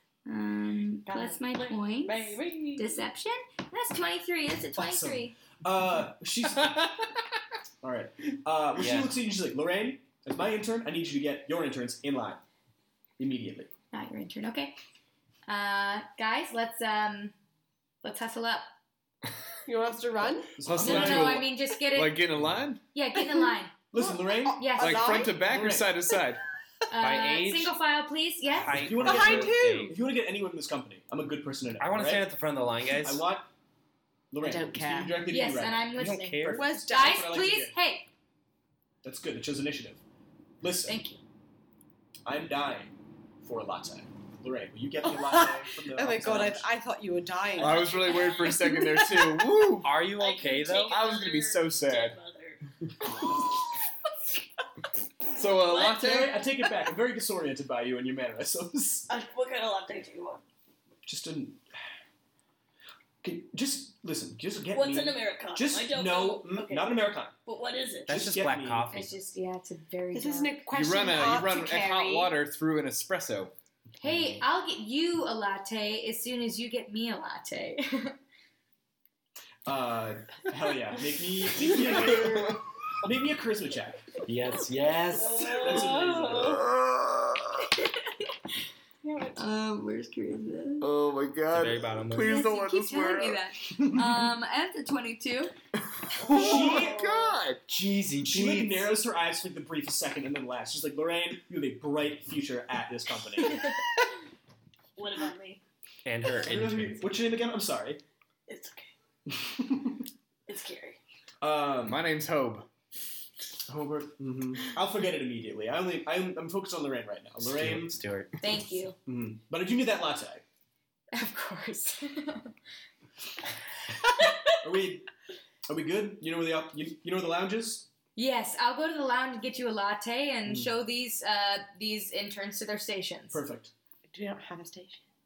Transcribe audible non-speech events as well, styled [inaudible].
Um, plus my points. Baby. Deception? That's 23. That's a 23. Uh, she's all right. Uh, when she Yeah. looks at you, she's like, Lorraine, as my intern, I need you to get your interns in line immediately. Not your intern. Okay. Uh, guys, let's um, let's hustle up. You want us to run? This- Hustle No, Let's no, do no. it. I mean, just get it. like getting a line? yeah, get in line. Listen, Lorraine, [laughs] Yes. Like line? front to back or Right. side to side? uh, by age? Single file, please. Yes. I, You wanna get Behind who? if you want to get anyone in this company, I'm a good person to know. I want to to stand at the front of the line, guys. I want Lorraine. I don't it's care. you directly to Yes, you, right? and I'm I don't listening. care. Was Doug? Guys, what I like to please. hear. Hey, That's good. It shows initiative. Listen, thank you. I'm dying for a latte. Lorraine, will you get me a latte from the Oh my office god, I, lounge? I thought you were dying. I was really worried for a second there too. Woo! Are you I okay can though? take I was gonna be so sad. Dead mother. So a latte? Sorry, I take it back. I'm very disoriented by you and your mannerisms. [laughs] Uh, what kind of latte do you want? Just an. Can, just listen. Just get What's me. an Americano? just I don't no, know. mm, Okay. not an Americano. But what is it? That's Just just get black me. coffee. It's just yeah, it's a very. this dark- isn't a You question. run a you hot run to a hot carry. water through an espresso. Hey, I'll get you a latte as soon as you get me a latte. [laughs] Uh, hell yeah. Make me, make me, a, [laughs] make me a charisma check. Yes, yes. That's Oh. amazing. Oh um, where's charisma? Oh my god. very bottom lip. Please don't let keep this telling work. [laughs] me that. um, I have the 22. Oh god. Jeezy, She like jeez. narrows her eyes for the briefest second and then laughs. She's like, Lorraine, you have a bright future at this [laughs] company. What about me? And her interns. What's your name again? I'm sorry. [laughs] It's okay. It's Gary. Um, My mm-hmm. name's Hobe. Hobart. hmm I'll forget it immediately. I only I'm, I'm focused on Lorraine right now. Lorraine, Stuart. Stuart. Thank you. [laughs] mhm. but I do need that latte. Of course. [laughs] Are we are we good? You know where the op- you, you know where the lounge is. yes, I'll go to the lounge and get you a latte and Mm. show these uh, these interns to their stations. Perfect. Do you not have a station?